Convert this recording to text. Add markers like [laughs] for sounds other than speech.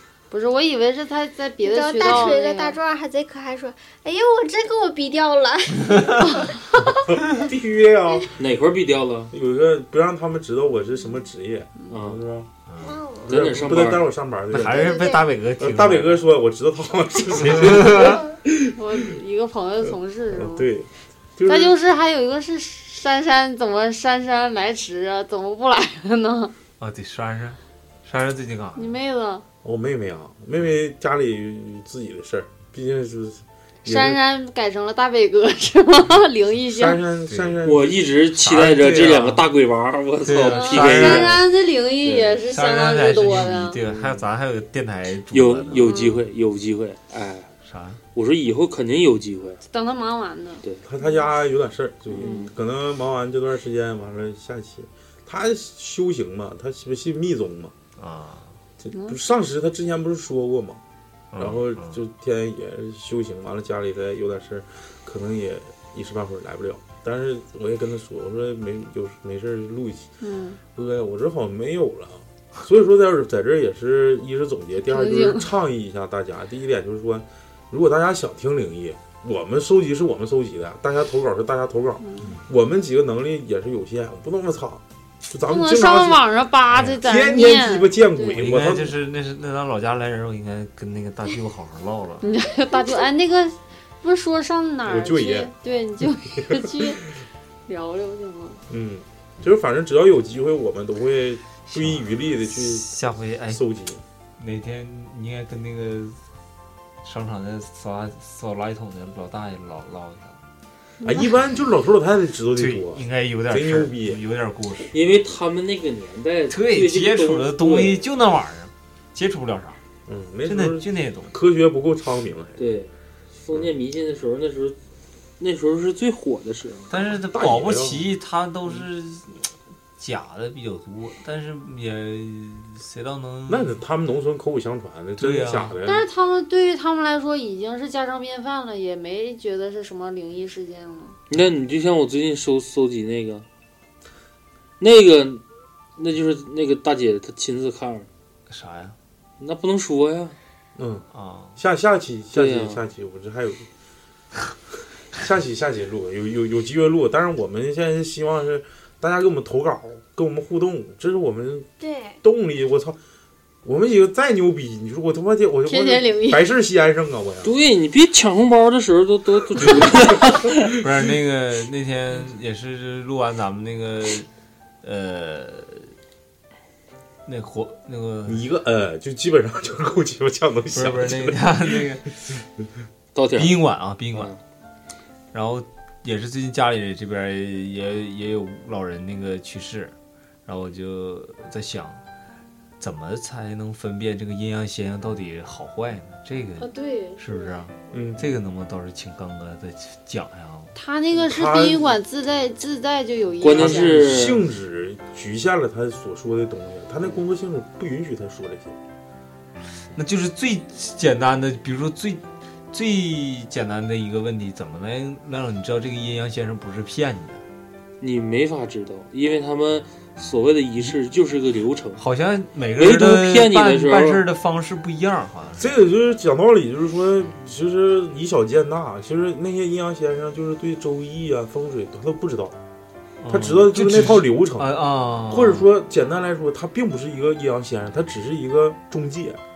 不是，我以为是他在别你知道的渠大道锤那子个大壮还贼可爱说：“哎呀，我真给我逼掉了。必须的呀，哪块儿毙掉了有一个不让他们知道我是什么职业，啊是？吧？哇哦在哪儿上不在待班？会儿上班对吧？还是被大伟哥呃听。大伟哥，说我知道 [laughs] 他们是谁，我一个朋友同事 [laughs] 是吗？对，就再嗯就是是还有一个是珊珊，怎么珊珊来迟啊？怎么不来了呢？啊，对，珊珊，珊珊最近干啥？你妹子，我妹妹啊，妹妹家里有自己的事儿，毕竟是也是珊珊改成了大北哥是吗？ [laughs] 灵异性。珊珊珊珊，我一直期待着啥呀这两个大鬼娃，我操对啊呀珊啥，PK 呀珊的灵异也是相当之之多的，对，还有咱还有个电台主播有呢有机会，有机会，哎，啥？我说以后肯定有机会，等他忙完呢。她她家有点事儿，最嗯近可能忙完这段时间，完了下期她修行嘛，她信不信密宗嘛？啊，这嗯不是上师她之前不是说过嘛？嗯然后嗯就天也修行，完了家里她有点事儿，可能也一时半会儿来不了。但是我也跟她说，我说没有没事儿录一期，嗯，对，我这好像没有了，所以说在这儿在这儿也是一是总结，第二就是倡议一下大家。第一点就是说，如果大家想听灵异，我们收集是我们收集的，大家投稿是大家投稿，嗯嗯我们几个能力也是有限，不能我操，就咱不们能经上常网上哎扒去在那天天鸡念巴。见我鬼，应我操该！就是那是那咱老家来人，我应该跟那个大舅好好唠唠。你这大舅哎，那个不是说上哪我儿舅去爷？对，你 [laughs] 舅爷去聊聊去吗？嗯，就是反正只要有机会，我们都会不遗余力的去下回啊哎，搜集。哪天你应该跟那个商场的扫垃扫垃圾桶的老大爷唠唠一下。啊，一般就是老头老太太知道的多，嗯应该有点贼事儿牛逼有点故事。因为他们那个年代对，这个接触的东西就那玩意儿，接触不了啥，嗯，没就什那么就那些东西。科学不够昌明，还对，对封建迷信的时候，那时候那时候是最火的时候。但是它大保不爷呀齐它都是假的比较多，但是也谁道能那他们农村口口相传的，真对啊的呀假的？但是他们对于他们来说已经是家常便饭了，也没觉得是什么灵异事件了。那你就像我最近收搜集那个，那个，那就是那个大姐她亲自看着，啥呀？那不能说呀。嗯，啊，下下期下对呀期下期，我这还有下期下期录，有有有机会录，但是我们现在是希望是大家给我们投稿，跟我们互动，这是我们对，动力。我操，我们几个再牛逼，你说我他妈的，我我天天灵异白事先生啊，我呀，对你别抢红包的时候都都都出来不是那个那天也是录完咱们那个呃那活那个你一个呃，就基本上就是 [laughs] 够鸡巴 [laughs] 呛能不是想不是那起个 [laughs] 来那个 [laughs] 到点儿殡仪馆啊殡仪馆嗯，然后也是最近家里这边也也有老人那个去世，然后我就在想，怎么才能分辨这个阴阳先生到底好坏呢？这啊个，对，是不是啊？ [laughs] 嗯，这个能不能到时候请刚哥再讲一下啊？他那个是他殡仪馆自带自带就有一关键家是性质局限了他所说的东西，他那工作性质不允许他说这些。那就是最简单的，比如说最最简单的一个问题，怎么来让你知道这个阴阳先生不是骗你的？你没法知道，因为他们所谓的仪式就是个流程。好像每个人唯独骗你的办时候办事儿的方式不一样，好像是这个就是讲道理，就是说，其实以小见大，其实那些阴阳先生就是对周易啊、风水他都不知道，他知道嗯就是那套只流程，啊啊，或者说简单来说，他并不是一个阴阳先生，他只是一个中介，